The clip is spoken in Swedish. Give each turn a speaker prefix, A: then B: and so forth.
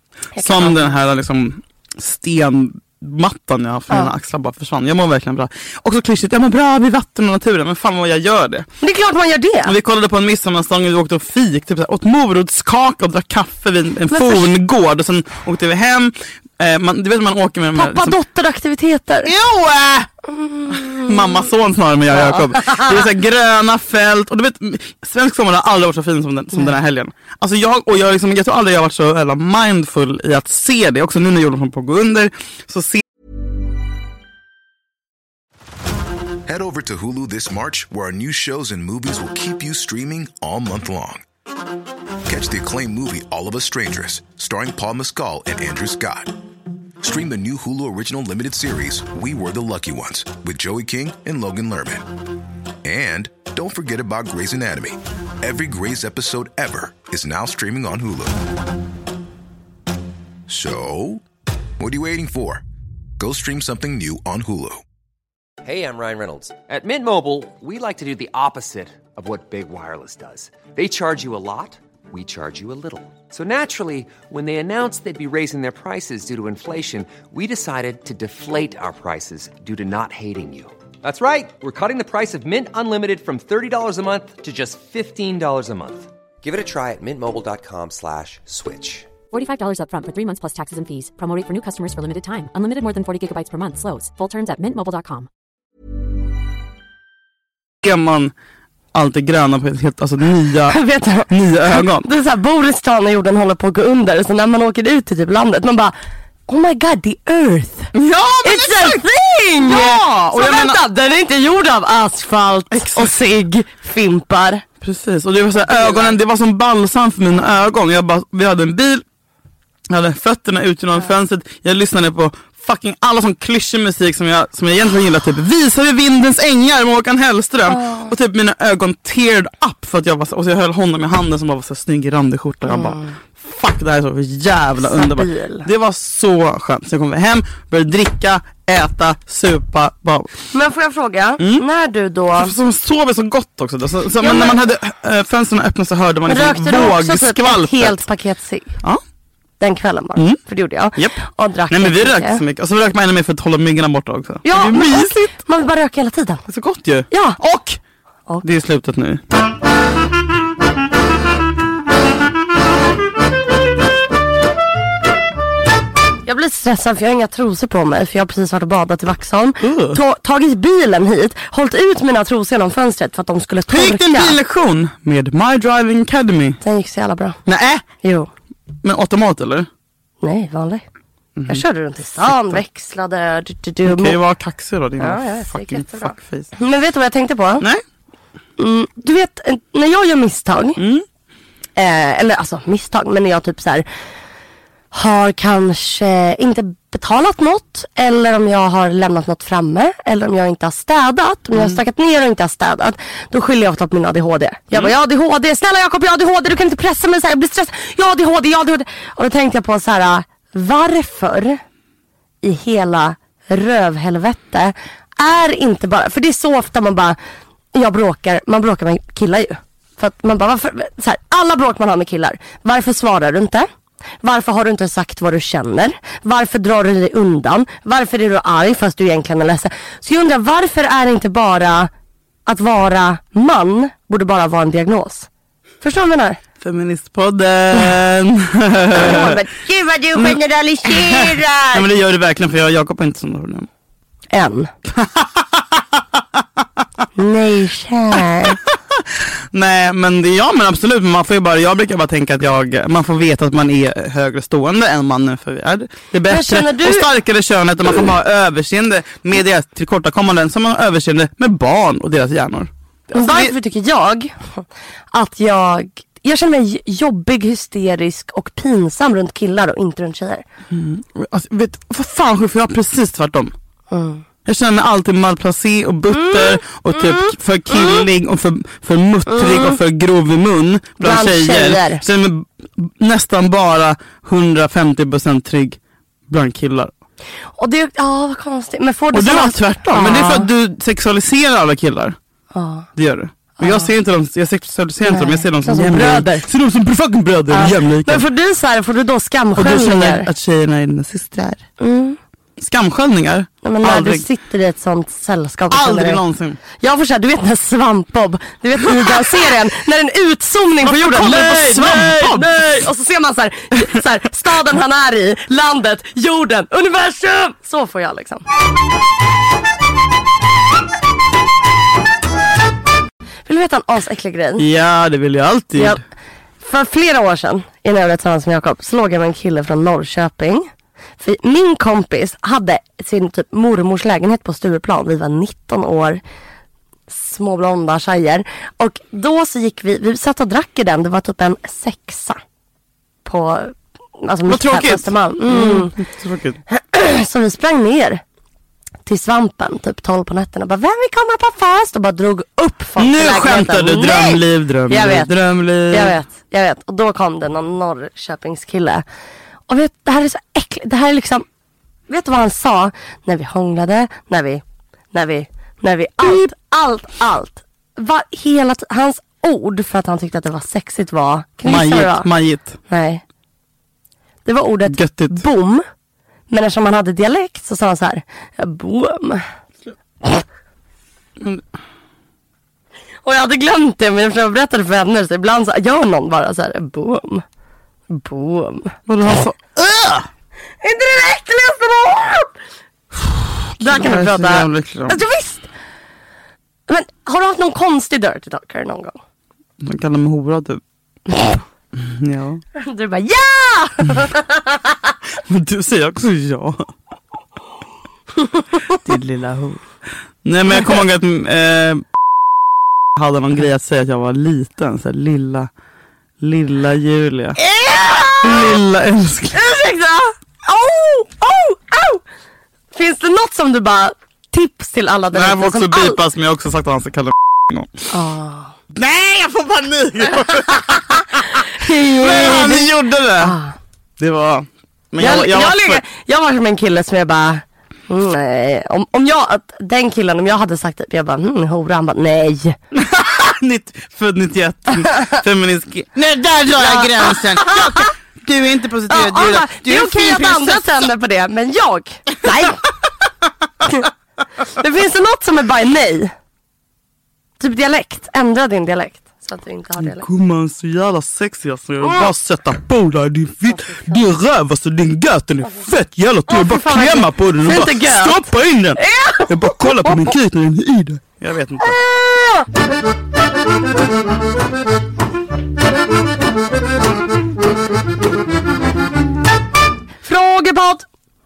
A: som den här liksom, stenmattan jag har för mina axlar bara försvann. Jag mår verkligen bra. Och så klyschigt, jag mår bra vid vatten och naturen. Men fan vad jag gör det.
B: Men det är klart man gör det.
A: Och vi kollade på en midsommarstång och vi åkte och fik, typ, så här, åt morotskaka och drack kaffe vid en
B: för-
A: forngård. Och sen åkte vi hem. Eh, man, du vet man åker med de här,
B: Pappa
A: liksom-
B: dotteraktiviteter.
A: Jo! äh! Mamma son snarare men jag och Jakob. Det är så här gröna fält och du vet svensk sommar har aldrig varit så fin som den, som den här helgen. Alltså jag, och jag, liksom, jag tror aldrig jag har varit så jävla mindful i att se det. Också nu när jorden håller på att gå under så ser
C: Head over to Hulu this March, where our new shows and movies will keep you streaming all month long. Catch the acclaimed movie All of Us Strangers, starring Paul Mescal and Andrew Scott. Stream the new Hulu original limited series We Were the Lucky Ones with Joey King and Logan Lerman. And don't forget about Grey's Anatomy. Every Grey's episode ever is now streaming on Hulu. So, what are you waiting for? Go stream something new on Hulu.
D: Hey, I'm Ryan Reynolds. At Mint Mobile, we like to do the opposite of what Big Wireless does. They charge you a lot, we charge you a little. So naturally, when they announced they'd be raising their prices due to inflation, we decided to deflate our prices due to not hating you. That's right. We're cutting the price of Mint Unlimited from $30 a month to just $15 a month. Give it a try at mintmobile.com slash switch.
E: $45 upfront for three months plus taxes and fees. Promo rate for new customers for limited time. Unlimited more than 40 gigabytes per month. Slows. Full terms at mintmobile.com.
A: man allt det gröna på ett helt, alltså nya,
B: Vet du?
A: nya ögon.
B: Det är såhär, bor i stan och jorden håller på att gå under. Så när man åker ut till typ landet, man bara Oh my god, the earth!
A: Ja
B: It's a thing!
A: Ja, och
B: så
A: jag
B: vänta, den är inte gjord av asfalt och cigg, fimpar.
A: Precis, och det var så här, ögonen, det var som balsam för mina ögon. Jag bara, vi hade en bil, jag hade fötterna ut genom fönstret, jag lyssnade på fucking alla sån klyschig musik som jag, som jag egentligen gillar. Typ Visar i vindens ängar med Håkan Hellström. Och typ mina ögon teared up för att jag var så, och så jag höll honom i handen som bara var så här snygg i randig skjorta. Jag bara fuck det här är så jävla
B: Stabil.
A: underbart. Det var så skönt. Sen kom vi hem, började dricka, äta, supa. Bara
B: Men får jag fråga, när du då...
A: som sover så gott också. Då. Så, så, men, när
B: men-
A: man hade äh, fönstren öppna så hörde man liksom
B: Rökte du också typ ett
A: vågskvalpet.
B: helt paket cigg?
A: Ja.
B: Den kvällen bara, för det gjorde jag.
A: Japp.
B: Och drack
A: Nej men vi
B: jättemycket.
A: rökte så mycket. Och så rökte man ännu mer för att hålla myggorna borta också.
B: Ja,
A: det är
B: men-
A: mysigt.
B: Man vill bara röka hela tiden.
A: Det är så gott ju.
B: Ja.
A: Och,
B: Och.
A: det är slutet nu.
B: Jag blir stressad för jag har inga trosor på mig för jag har precis varit och badat i Vaxholm. Ta- tagit bilen hit, hållit ut mina trosor genom fönstret för att de skulle
A: Hur
B: torka.
A: gick din billektion med My Driving Academy?
B: Den gick så jävla bra.
A: Nej,
B: Jo,
A: men automat eller?
B: nej vanlig. Jag körde runt i stan, växlade. Du, du, du,
A: Kan ju vara kaxig då din
B: Ja, ja, det gick
A: fucking
B: jättebra.
A: fuckface.
B: Men vet du vad jag tänkte på?
A: Nej,
B: Du vet eh, när jag gör misstag. Eh, eller alltså misstag men när jag typ så här har kanske inte betalat något eller om jag har lämnat något framme eller om jag inte har städat. Om jag har stackat ner och inte har städat. Då skyller jag ofta på min ADHD. Jag bara jag har ADHD, snälla Jakob jag har ADHD, du kan inte pressa mig så här, jag blir stressad. Jag har ADHD, jag har ADHD. Och då tänkte jag på så här, "Ah, varför i hela rövhelvete är inte bara, för det är så ofta man bara, jag bråkar, man bråkar med killar ju. För att man bara, varför, så här, alla bråk man har med killar, varför svarar du inte? Varför har du inte sagt vad du känner? Varför drar du dig undan? Varför är du arg fast du egentligen är ledsen? Så jag undrar, varför är det inte bara att vara man borde bara vara en diagnos? Förstår du vad jag menar?
A: Feministpodden.
B: Jag bara, Gud vad du
A: Nej men
B: generaliserar!
A: det gör du verkligen för jag och Jakob har inte sådana problem.
B: En. Nej kär.
A: Nej men det, ja men absolut, men man får ju bara, jag brukar bara tänka att jag, man får veta att man är högre stående än mannen för vi är. Det bättre
B: känner du-
A: och starkare könet och man får bara ha överseende med deras tillkortakommanden som man har överseende med barn och deras hjärnor.
B: Men Varför tycker jag att jag jag känner mig jobbig, hysterisk och pinsam runt killar och inte runt tjejer.
A: Alltså, vet, vad fan för jag har precis tvärtom.
B: Mm.
A: Jag känner mig alltid malplacé och butter och typ för killig och för, för muttrig och för grov i mun bland,
B: Mm. Bland
A: tjejer.
B: tjejer.
A: Jag känner mig nästan bara 150% trygg bland killar.
B: Och det, ja vad konstigt. Men får du
A: Och du
B: såna-
A: har tvärtom. Men det är för att du sexualiserar alla killar. Det gör du. Men jag ser inte dem, jag sexualiserar inte dem, jag ser dem som,
B: De som
A: jämlika.
B: bröder.
A: Ser dem som fucking bröder,
B: Ja.
A: jämlika.
B: Men får du så här, får du då
A: och du känner
B: skamskällningar?
A: att tjejerna är dina systrar. Skamsköljningar?
B: Nej, Mm. men när
A: Aldrig.
B: du sitter i ett sånt sällskap. och känner
A: Aldrig
B: dig-
A: någonsin.
B: Jag får säga, du vet när Svampbob, du vet i den serien, när en utzoomning på
A: Varför
B: jorden
A: kollar du på
B: Nej,
A: Svampbob?
B: nej, nej. Och så ser man så här, så här, staden han är i, landet, jorden, universum. Så får jag liksom. Vill du veta en asäcklig grej?
A: Ja, det vill jag alltid.
B: Jag, för flera år sedan, innan jag blev tillsammans med Jakob, så låg jag med en kille från Norrköping. För min kompis hade sin typ mormors lägenhet på Stureplan. Vi var 19 år, små blonda tjejer. Och då så gick vi, vi satt och drack i den. Det var typ en sexa. På, alltså mitt här på
A: tråkigt.
B: Östermalm. Mm.
A: Tråkigt.
B: Så vi sprang ner till svampen typ 12 på nätterna. Bara, vem vill komma på fest? Och bara drog upp folk
A: Nu
B: till lägenheten.
A: skämtar du.
B: Nej!
A: Drömliv, drömliv,
B: Jag vet.
A: drömliv.
B: Jag vet, jag vet. Och då kom det någon Norrköpingskille. Och vet, det här är så äckligt. Det här är liksom, vet du vad han sa? När vi hånglade, när vi, när vi, när vi, allt, allt, allt. Var hela, t- hans ord för att han tyckte att det var sexigt var, kan du gissa vad det var?
A: Majigt, majigt.
B: Nej. Det var ordet
A: Göttigt.
B: bom. Men eftersom han hade dialekt så sa han så här. Bom. Och jag hade glömt det men eftersom jag berättade för henne så ibland så gör någon bara så här. Bom. Bom.
A: Vadå, han sa... Öh!
B: Är inte det det äckligaste du har hört? Där kan du
A: Det är så
B: prata.
A: jävla äckligt.
B: Alltså, visst. Men har du haft någon konstig dirty talker någon gång?
A: Han kallar mig hora typ. Ja.
B: Du bara ja!
A: Men du säger också ja. Din lilla hora. Nej men jag kommer ihåg att eh, hade någon grej att säga att jag var liten. Så här, lilla, lilla Julia. Lilla älskling.
B: Ursäkta! Au! Au! Au! Finns det något som du bara, tips till alla
A: Det
B: där
A: här
B: ute
A: får också
B: som all-
A: bipas men jag har också sagt att han ska kalla mig en gång.
B: Ah.
A: Nej jag får panik! Nej, han gjorde det! Det var... Men
B: Ah. Jag, jag, jag,
A: var
B: ligger- jag var som en kille som jag bara, nej. Om, om jag, att den killen, om jag hade sagt det, jag bara, mm, hora. Han bara, nej.
A: Nitt, född 91, feminist ki- Nej där drar jag gränsen! Jag kan- Du är inte
B: Ja,
A: prostituerad
B: han
A: Julia.
B: bara, det är
A: en
B: okej
A: fin
B: att andra
A: prinsessa.
B: tänder på det, men jag, nej. det finns det något som är bara nej? Typ dialekt, ändra din dialekt. Så att du inte har dialekt.
A: Gumman så jävla sexig alltså. Jag vill bara sätta på dig din fitt, din röv alltså din göt den är fett jävla stor. Jag
B: Åh,
A: bara
B: fy fan, vad
A: klämma
B: äckligt.
A: på den och
B: Säg
A: bara
B: inte göt.
A: stoppa in den. Jag bara kolla på min kuk när den är i dig. Jag vet inte.
B: Frågepodd!